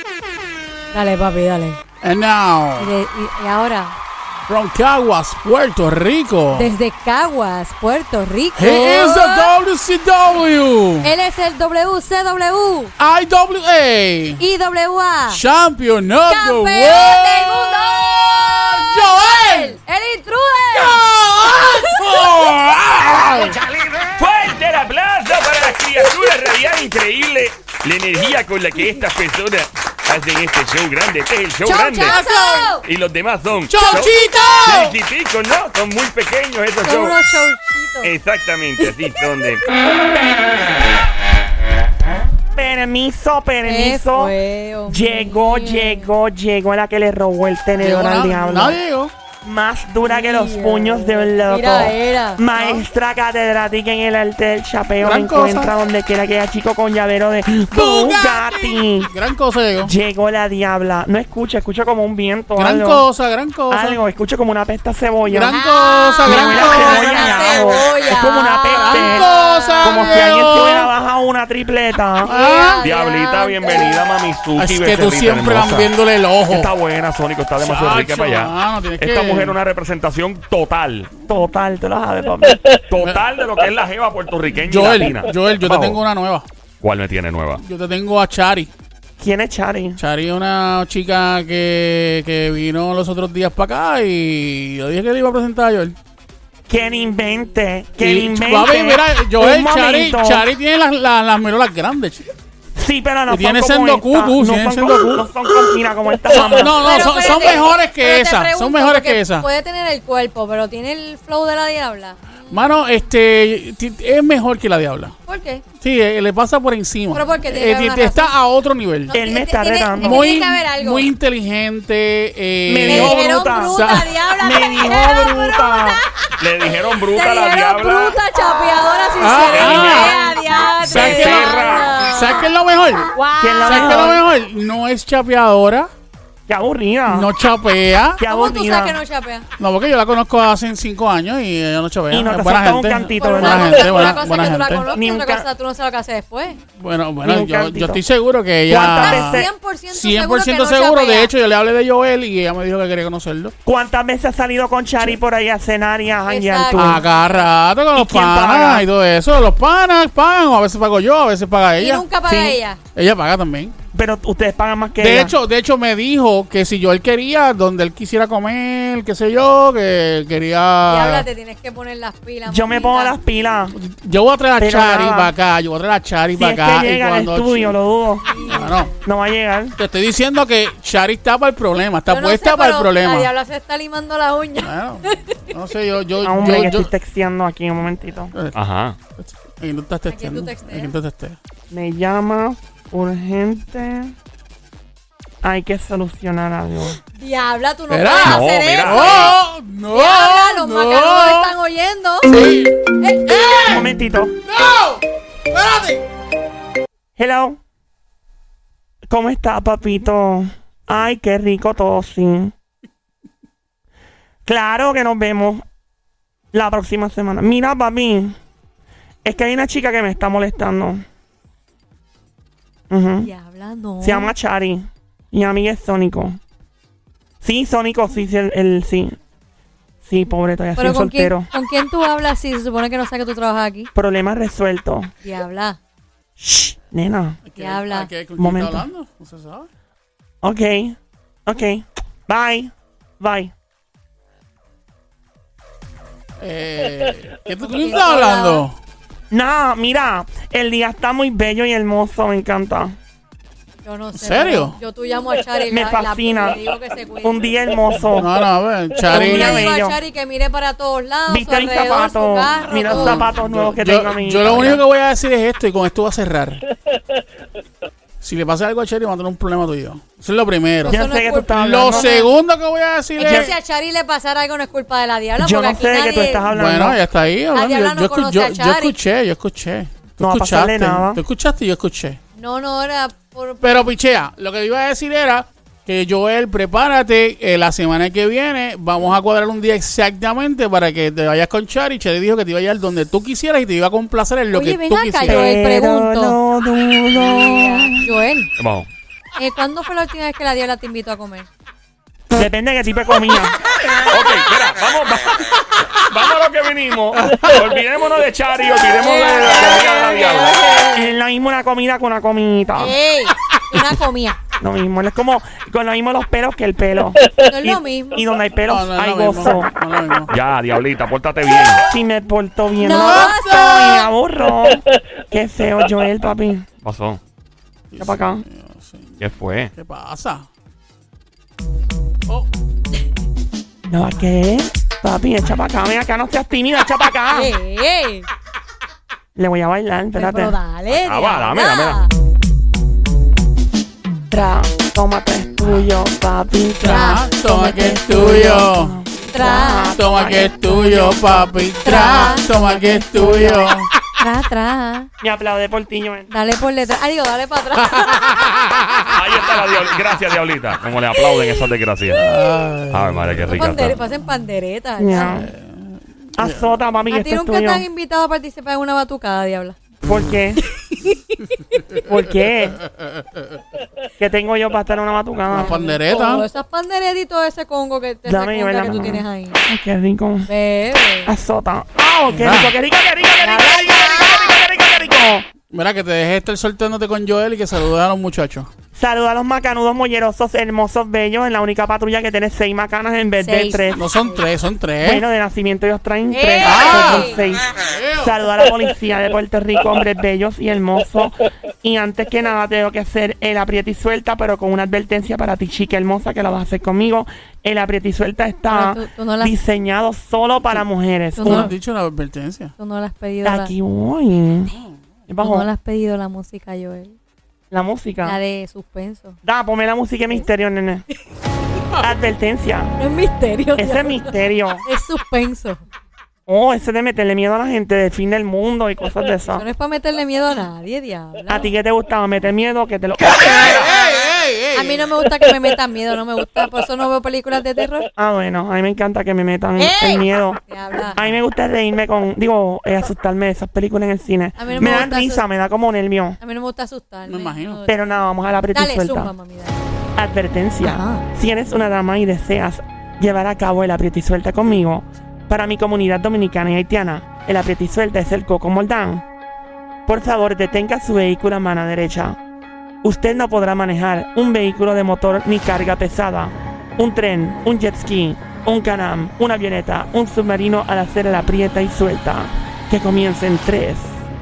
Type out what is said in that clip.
Dale, papi, dale. And now, Y, de- y- y ahora, from Caguas, Puerto Rico, desde Caguas, Puerto Rico. he is the WCW, Él es el WCW, IWA, IWA, Champion of the Campeón World. del mundo. Joel. el intruder. Joel. Fuerte el aplauso para las criaturas radiales increíble. La energía con la que estas personas hacen este show grande. Este es el show Chau, grande. chau. Y los demás son. son ¡Chochito! Chiquiticos, ¿no? Son muy pequeños esos Son shows. unos showcitos. Exactamente, así son de. Permiso, Qué permiso. fue, hombre. Llegó, llegó, llegó la que le robó el tenedor al diablo. No llegó. Más dura que los Mira, puños de un loco. Mira, era. Maestra catedrática en el arte del chapeo. Me Gran cosa. encuentra donde quiera que haya chico con llavero de Bugatti. Bugatti. Gran cosa llegó. Llegó la diabla. No escucha, escucha como un viento. Gran algo. cosa, gran cosa. Algo, escucho como una pesta cebolla. Gran Ah, cosa, Me gran huele a cosa. cebolla, Gran ajo. cebolla. Es como una peste. Gran cosa, Como si alguien llegó. te hubiera bajado una tripleta. Ah, Diablita, bienvenida, mami Suki. Es que tú becerrita siempre hermosa. van viéndole el ojo. Está buena, Sónico, está demasiado Chacho, rica para allá. mano, tienes Esta que- mujer es una representación total, Total, te lo sabes, papi. total de lo que es la jeva puertorriqueña y Joel, latina. Joel, yo te Vamos. tengo una nueva. ¿Cuál me tiene nueva? Yo te tengo a Chari. ¿Quién es Chari? Chari es una chica que, que vino los otros días para acá y yo dije que le iba a presentar a Joel. ¿Quién invente? ¿Quién Y, invente? papi, mira, Joel, Un Chari, momento. Chari tiene las, las, las merolas grandes. chico. Sí, pero no y tiene son como sendoku, esta. bu, no, tiene son sendoku. como- no son como- mira como esta. Son- mamá. no, no, Pero son, son espérate, mejores pero que te esa. Son pregunto, mejores porque que esa. Puede tener el cuerpo, pero tiene el flow de la diabla. Mano, este ti- es mejor que la diabla. ¿Por qué? Sí, eh, le pasa por encima. Pero porque tiene Eh, que haber ti- una te está razón. a otro nivel. No, Él tiene- me está tiene- retando. es que muy, Tiene que haber algo. muy inteligente. eh, Me me dijo dijeron bruta. bruta, Sa- diabla. Me te dijo dijeron bruta. Le dijeron Te bruta a la dijeron diabla. bruta, chapeadora, ah. sinceridad, diabla. ¿Sabes qué es Becerra. lo- sabes qué es lo mejor? ¿Quién la ¿Sabes qué es lo mejor? No es chapeadora, Qué aburrida. no chapea. Qué ¿Cómo tú aburrida. sabes que no chapea? No, porque yo la conozco hace cinco años y ella no chapea. Y no te es buena acepta un gente. cantito, Bueno, ¿verdad? buena una Buena gente, cosa, una cosa buena, buena es que tú la gente. conozcas, Ni otra un ca- cosa tú no sabes lo que hace después. Bueno, Ni bueno, un yo, yo cantito. estoy seguro que ¿Cuántas ella. veces? 100% Ah, seguro 100% que no seguro. chapea. De hecho, yo le hablé de Joel y ella me dijo que quería conocerlo. ¿Cuántas veces has salido con Chari por ahí a cenar y a janguear Exacto. tú? A cada rato con los quién panas paga? y todo eso. Los panas pagan, o a veces pago yo, a veces paga Y ella. nunca paga Sí. ella. Ella paga también. Pero ustedes pagan más que De ella. hecho, de hecho me dijo que si yo él quería, donde él quisiera comer, qué sé yo, que Diabla, quería... te tienes que poner las pilas. yo me mamita. pongo las pilas. Yo voy a traer a Pero Chari nada. para acá, yo voy a traer a Chari Si para es acá. que y llega al cuando- estudio, lo dudo. No, no. No va a llegar. Te estoy diciendo que Chari está para el problema, está Yo no puesta sé, para el pero problema. Ah. La diabla se está limando la uña. Bueno, no sé, yo... yo, Ah, hombre, yo- que yo- estoy texteando aquí un momentito. Ajá. Aquí tú estás testeando. texteas. Aquí este tú testeas. Me llama urgente. Hay que solucionar algo. Diabla, tú no Espera. puedes No, hacer mira. eso. ¡Oh! ¡No! Diabla, los macarones no. están oyendo. Sí. Eh, Un momentito. ¡No! ¡Espérate! Hello. ¿Cómo está, papito? Ay, qué rico todo, sí. Claro que nos vemos la próxima semana. Mira, papi. Es que hay una chica que me está molestando. Ujú. Diabla, no. Se llama Chari. Y a mí es Sónico. Sí, Sónico, sí, sí, el, el- sí. Sí, pobre, todavía soy Pero ¿con quién, soltero. ¿con quién tú hablas si se supone que no sabe que tú trabajas aquí? Problema resuelto. Diabla. Shh, nena. Diabla. ¿Qué, ¿Con quién Momento. está hablando? No se sabe. Ok. Ok. Bye. Bye. Eh, ¿Qué tú, tú qué estás hablando? Nada, mira, el día está muy bello y hermoso, me encanta. Yo no sé. ¿En serio? pero Yo tú llamo a Chari. y Me la- la- fascina. le digo que se cuide. Un día No, hermoso. no, a ver, Yo Un Chari. día le digo bello. a Chari que mire para todos lados. su Viste mis alrededor, su zapatos. carro, Mira todo. los zapatos nuevos que tengo a Yo, mi yo lo único que voy a decir es esto y con esto voy a cerrar. Si le pasa algo a Chari, va a tener un problema tuyo. Eso es lo primero. Yo Yo Eso no sé es que tú culpa. estás Lo hablando. segundo que voy a decir Es que si es. a Chari le pasara algo no es culpa de la diabla. Yo porque no aquí sé de qué tú nadie- estás hablando. Bueno, ya está ahí. hablando. diabla no Yo, yo escu- conoce yo- a yo Chari. escuché, yo escuché. Tú No va a pasarle escuchaste. nada. Tú escuchaste y yo escuché. No, no, era por. Pero pichea, lo que iba a decir era que Joel, prepárate, eh, la semana que viene vamos a cuadrar un día exactamente para que te vayas con Chari. Chari dijo que te iba a llevar donde tú quisieras y te iba a complacer en lo Oye, que ven tú acá, quisieras. Joel. Pero pregunto. no dudo. Joel, Vamos. eh, ¿cuándo fue la última vez que la diabla te invitó a comer? Depende de qué tipo de comida. Ok, mira, vamos, va- vamos a lo que vinimos. Olvidémonos de Chari, olvidémonos de de la amiga de la diabla. es lo mismo una comida que una Ah. comidita. ¡Ey! Una comida. Lo mismo. Es como con lo mismo los pelos que el pelo. No es y, lo mismo. Y donde hay pelos No, no es hay lo mismo, gozo. no es lo mismo. Ya, diablita, pórtate bien. Si me porto bien, No no, gozo. gozo, me aburro. Qué feo, Joel, papi. ¿Qué pasó? Ya para acá. ¿Qué fue? ¿Qué pasa? Oh. No, ¿a ¿qué? Papi, echa para acá. Ven acá, no seas tímida, echa para Ah. acá. ¡Ey! Le voy a bailar, espérate. Eh, Pero dale. Acaba, Ah, diabla. dame, dame, Tra, toma que es tuyo, papi. Tra, Tra, toma que es tuyo. Tra, Toma que es tuyo, papi. Tra, toma que es tuyo. tra, tra. Me aplaude por ti, Joel. Dale por detrás. Ah, digo, dale para atrás. Ahí está la diablita. Gracias, diablita. Como le aplauden esas desgracias. Ay, madre, qué rica Pandere- está. pasen panderetas. Ya. Azota, papi, que A ti esto es nunca te han tuyo. invitado a participar en una batucada, diabla. ¿Por qué? ¿Por qué? ¿Qué tengo yo para estar en una batucada? Una pandereta. Todas esas panderetas y todo ese congo que, te Dame, Joel, que tú dame. tienes ahí. Ay, Qué rico. Bebe. Azota. ¡Ah, qué Ah. rico, qué rico, qué rico, qué rico, qué rico, qué rico, qué rico, qué rico! Mira, que te dejé estar soltándote con Joel y que saludes a los muchachos. Saluda a los macanudos mollerosos, hermosos, bellos, en la única patrulla que tiene seis macanas en vez Seis. de tres. No son tres, son tres. Bueno, de nacimiento ellos traen ¡Eh! tres, Ah. pero son seis. Saluda a la policía de Puerto Rico, hombres bellos y hermosos. Y antes que nada, tengo que hacer el apriete y suelta, pero con una advertencia para ti, chica hermosa, que la vas a hacer conmigo. El apriete y suelta está Pero tú- tú no la- diseñado solo para mujeres. tú Tú no Una- has dicho la advertencia. Tú no le has pedido la, Aquí voy. Es tú bajo no le has pedido la música, Joel. la música. La de suspenso. Da, ponme la música de misterio, nene. Advertencia. No es misterio. Ese es diabla. misterio. Es suspenso. Oh, ese de meterle miedo a la gente del fin del mundo y cosas de esas. Eso no es para meterle miedo a nadie, diabla. ¿A ti qué te gustaba? ¿Meter miedo? Que te lo... ¡Ey, ey, A mí no me gusta que me metan miedo, no me gusta. Por eso no veo películas de terror. Ah, bueno, a mí me encanta que me metan el- ¡Ey! el miedo. Diabla. A mí me gusta reírme con... Digo, eh, asustarme de esas películas en el cine. A mí no me me dan gusta risa, asus- me da como nervio. A mí no me gusta asustarme. Me imagino. Pero nada, vamos a la aprieta y Dale, suelta. zumba, mami. dale. Advertencia. Ajá. Si eres una dama y deseas llevar a cabo el aprieta y suelta conmigo, para mi comunidad dominicana y haitiana, el aprieta y suelta es el coco moldán. Por favor, detenga su vehículo a mano derecha. Usted no podrá manejar un vehículo de motor ni carga pesada, un tren, un jet ski, un canam, una avioneta, un submarino al hacer el aprieta y suelta. Que comience en 3,